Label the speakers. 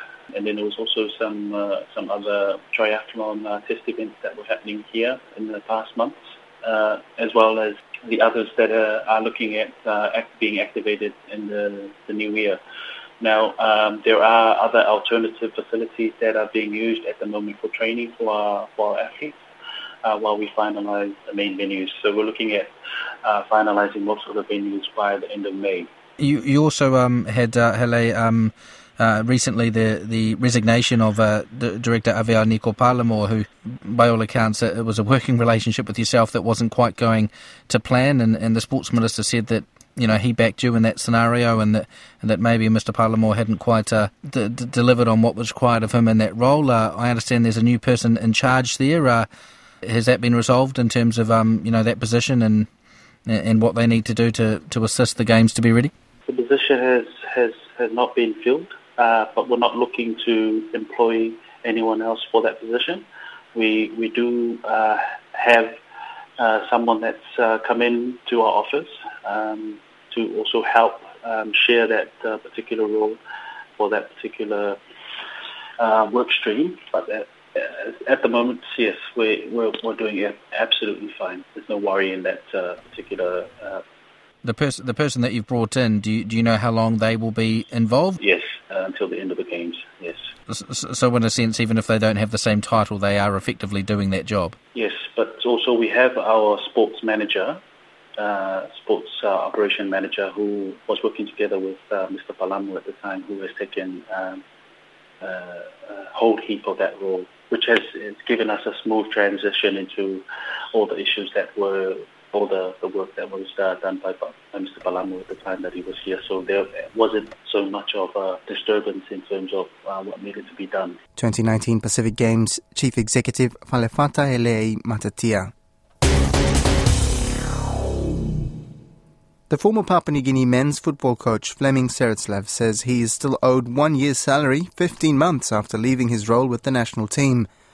Speaker 1: And then there was also some some other triathlon test events that were happening here in the past months, as well as the others that are, are looking at uh, act, being activated in the, the new year. Now, um, there are other alternative facilities that are being used at the moment for training for our, for our athletes uh, while we finalise the main venues. So we're looking at uh, finalising most of the venues by the end of May.
Speaker 2: You, you also um, had, uh, um, uh, recently the the resignation of uh, director Awea Nico Palamor, who, by all accounts, uh, it was a working relationship with yourself that wasn't quite going to plan, and, and the sports minister said that you know he backed you in that scenario, and that and that maybe Mr. Palamor hadn't quite uh, d- d- delivered on what was required of him in that role. Uh, I understand there's a new person in charge there. Uh, has that been resolved in terms of um, you know that position and and what they need to do to, to assist the games to be ready?
Speaker 1: The position has has, has not been filled uh, but we're not looking to employ anyone else for that position. We we do uh, have uh, someone that's uh, come in to our office um, to also help um, share that uh, particular role for that particular uh, work stream. But at, at the moment, yes, we, we're, we're doing it absolutely fine. There's no worry in that particular
Speaker 2: the person the person that you've brought in, do you, do you know how long they will be involved?
Speaker 1: Yes, until the end of the games. Yes.
Speaker 2: So, in a sense, even if they don't have the same title, they are effectively doing that job.
Speaker 1: Yes, but also we have our sports manager, uh, sports uh, operation manager, who was working together with uh, Mr. Palamu at the time, who has taken um, uh, a whole heap of that role, which has given us a smooth transition into all the issues that were all the, the work that was uh, done by, by Mr. Palamu at the time that he was here. So there wasn't so much of a disturbance in terms of uh, what needed to be done.
Speaker 3: 2019 Pacific Games Chief Executive Falefata Hele Matatia. The former Papua New Guinea men's football coach Flemming Serritslev says he is still owed one year's salary 15 months after leaving his role with the national team.